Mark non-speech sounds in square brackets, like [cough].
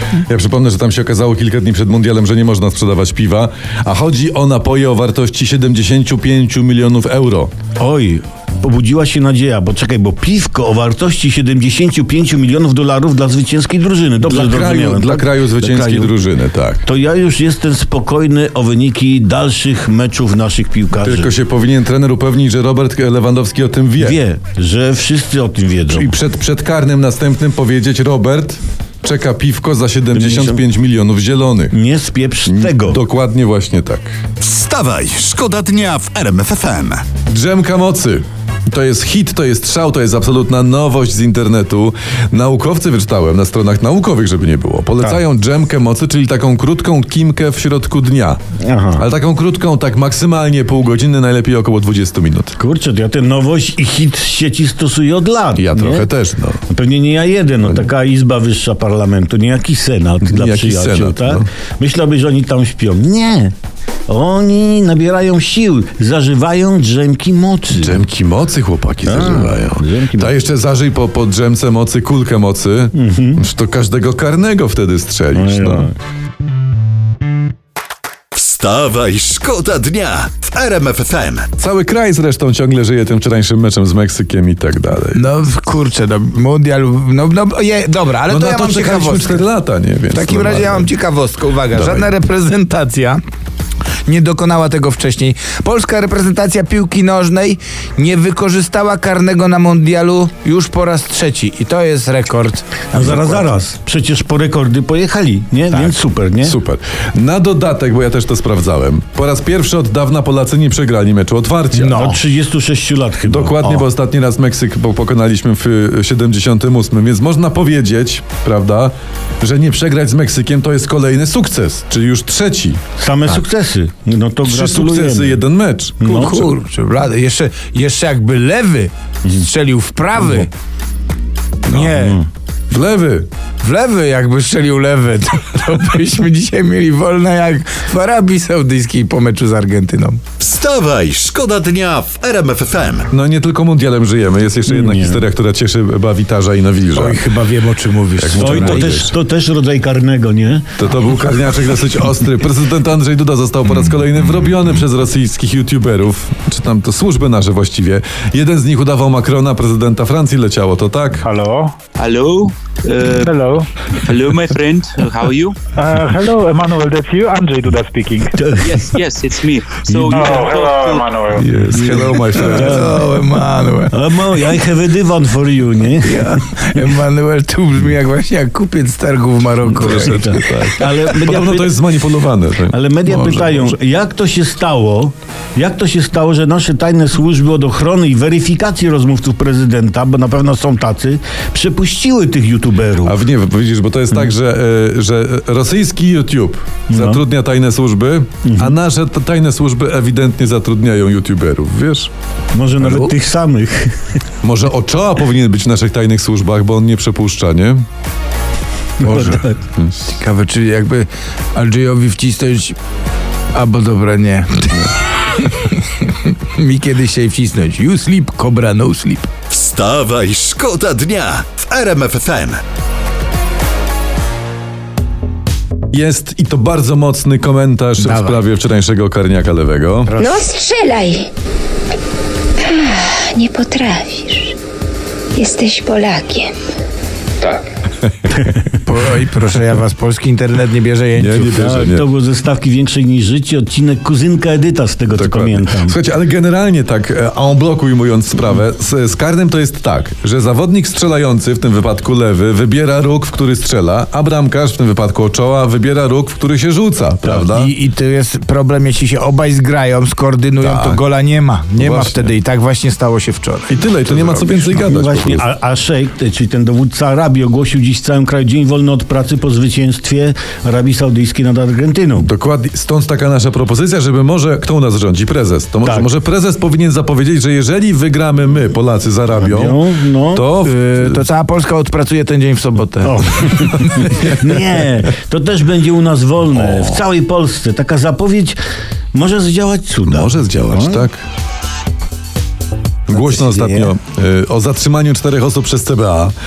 Ja przypomnę, że tam się okazało kilka dni przed mundialem, że nie można sprzedawać piwa, a chodzi o napoje o wartości 75 milionów euro. Oj, pobudziła się nadzieja, bo czekaj, bo piwko o wartości 75 milionów dolarów dla zwycięskiej drużyny. Dobrze Dla kraju, zrozumiałem. dla tak? kraju Dla zwycięskiej kraju. drużyny, tak. To ja już jestem spokojny o wyniki dalszych meczów naszych piłkarzy. Tylko się powinien trener upewnić, że Robert Lewandowski o tym wie. Wie, że wszyscy o tym wiedzą. I przed, przed karnym następnym powiedzieć, Robert, czeka piwko za 75 milionów zielonych. Nie spieprz Mm, tego. Dokładnie właśnie tak. Wstawaj, szkoda dnia w RMF FM. Drzemka mocy. To jest hit, to jest szał, to jest absolutna nowość z internetu. Naukowcy, wyczytałem na stronach naukowych, żeby nie było, polecają Tak. drzemkę mocy, czyli taką krótką kimkę w środku dnia. Aha. Ale taką krótką, tak maksymalnie pół godziny, najlepiej około 20 minut. Kurczę, to ja tę nowość i hit z sieci stosuję od lat. Ja nie? trochę też, no. Pewnie nie ja jeden, no taka Izba Wyższa Parlamentu, niejaki Senat dla Niejaki przyjaciół, Senat, tak? no. Myślałbyś, że oni tam śpią. Nie! Oni nabierają sił, zażywają drzemki mocy. Drzemki mocy chłopaki zażywają. drzemki Ta mocy. jeszcze zażyj po, po drzemce mocy kulkę mocy, Mhm. już to każdego karnego wtedy strzelisz, no. Wstawaj, szkoda dnia w RMF FM. Cały kraj zresztą ciągle żyje tym wczorajszym meczem z Meksykiem i tak dalej. No kurczę, no, mundial. No, no je, dobra, ale No to na ja to mam czekaliśmy ciekawostkę. 4 lata, nie wiem. W takim razie ja mam ciekawostkę. Uwaga, żadna reprezentacja nie dokonała tego wcześniej. Polska reprezentacja piłki nożnej nie wykorzystała karnego na mundialu już po raz trzeci. I to jest rekord. No, A No zaraz, zaraz. Przecież po rekordy pojechali, nie? Tak. Więc super, nie? Super. Na dodatek, bo ja też to sprawdzałem. Po raz pierwszy od dawna Polacy nie przegrali meczu otwarcia. Od 36 lat chyba. no. Dokładnie, bo ostatni raz Meksyk po- pokonaliśmy w y, 78, więc można powiedzieć, prawda, że nie przegrać z Meksykiem to jest kolejny sukces, czyli już trzeci. Same sukcesy. No to tak. Trzy gratulujemy. sukcesy, jeden mecz. No. Kurczę. Kurczę, blady. Jeszcze, jeszcze jakby lewy strzelił w prawy. No. Nie, W lewy. w lewy jakby strzelił lewy, to, to byśmy dzisiaj mieli wolne jak w Arabii Saudyjskiej po meczu z Argentyną. Wstawaj, szkoda dnia w RMF FM. No nie tylko mundialem żyjemy, jest jeszcze jedna Nie. historia, która cieszy Bawitarza i Nowilża. chyba wiem o czym mówisz. Oj, No to też, to też rodzaj karnego, nie? To to był karniaczek dosyć ostry. Prezydent Andrzej Duda został po raz kolejny wrobiony przez rosyjskich youtuberów, czy tam to służby nasze właściwie. Jeden z nich udawał Macrona, prezydenta Francji leciało, to tak? Hello. Hello. Uh, Hello. [laughs] hello, my friend. How are you? Uh, hello, Emmanuel. That's you, Andrzej Duda [laughs] speaking. Yes, yes, it's me. So you Oh, can hello, talk Emmanuel. Yes, hello my friend. O, Emanuel. A mo, I have a divan for you, [laughs] nie? Emanuel tu brzmi jak właśnie jak kupiec targu w Maroku. Ale media, Podobno tak. to jest zmanipulowane. tak? ale media pytają, jak to się stało, jak to się stało, że nasze tajne służby od ochrony i weryfikacji rozmówców prezydenta, bo na pewno są tacy, przepuściły tych youtuberów. A w nie, widzisz, bo to jest tak, że, e, że rosyjski YouTube No. zatrudnia tajne służby, Mhm. a nasze t- tajne służby ewidentnie zatrudniają youtuberów, wiesz? Może nawet tych samych. Może Oczoła powinien być w naszych tajnych służbach, bo on nie przepuszcza, nie? Może. Ciekawe, czy jakby Andrzejowi wcisnąć... Albo dobra, nie. [laughs] Mi kiedyś się wcisnąć. You sleep, cobra, no sleep. Wstawaj, szkoda dnia w RMF FM. Jest i to bardzo mocny komentarz w Dawaj. sprawie wczorajszego karniaka lewego. No strzelaj! Ach, Nie potrafisz. Jesteś Polakiem. Oj, proszę ja was, polski internet nie bierze Nie, nie jeńców. [laughs] bierze, Tak, nie. to było ze stawki większej niż życie, odcinek kuzynka Edyta z tego co Dokładnie. pamiętam. Słuchajcie, ale generalnie tak, e, en bloc ujmując sprawę, z, z karnym to jest tak, że zawodnik strzelający, w tym wypadku lewy, wybiera róg, w który strzela, a bramkarz, w tym wypadku oczoła, wybiera róg, w który się rzuca, Tak, prawda? I, I to jest problem, jeśli się obaj zgrają, skoordynują, Tak. to gola nie ma. Nie ma Właśnie. wtedy i tak właśnie stało się wczoraj. I tyle, i tu nie ma co więcej gadać po No Właśnie, prostu. a, a szejk, czyli ten dowódca Arabii ogłosił dziś w całym kraju dzień wolny wolny od pracy po zwycięstwie Arabii Saudyjskiej nad Argentyną. Dokładnie, stąd taka nasza propozycja, żeby może, kto u nas rządzi? Prezes. To może, Tak. może prezes powinien zapowiedzieć, że jeżeli wygramy my, Polacy, z Arabią, Arabią, no. to... Yy, to cała Polska odpracuje ten dzień w sobotę. O. [laughs] Nie, to też będzie u nas wolne, w całej Polsce. Taka zapowiedź może zdziałać cuda. No. Może zdziałać, tak? Głośno się ostatnio y, o zatrzymaniu czterech osób przez CBA.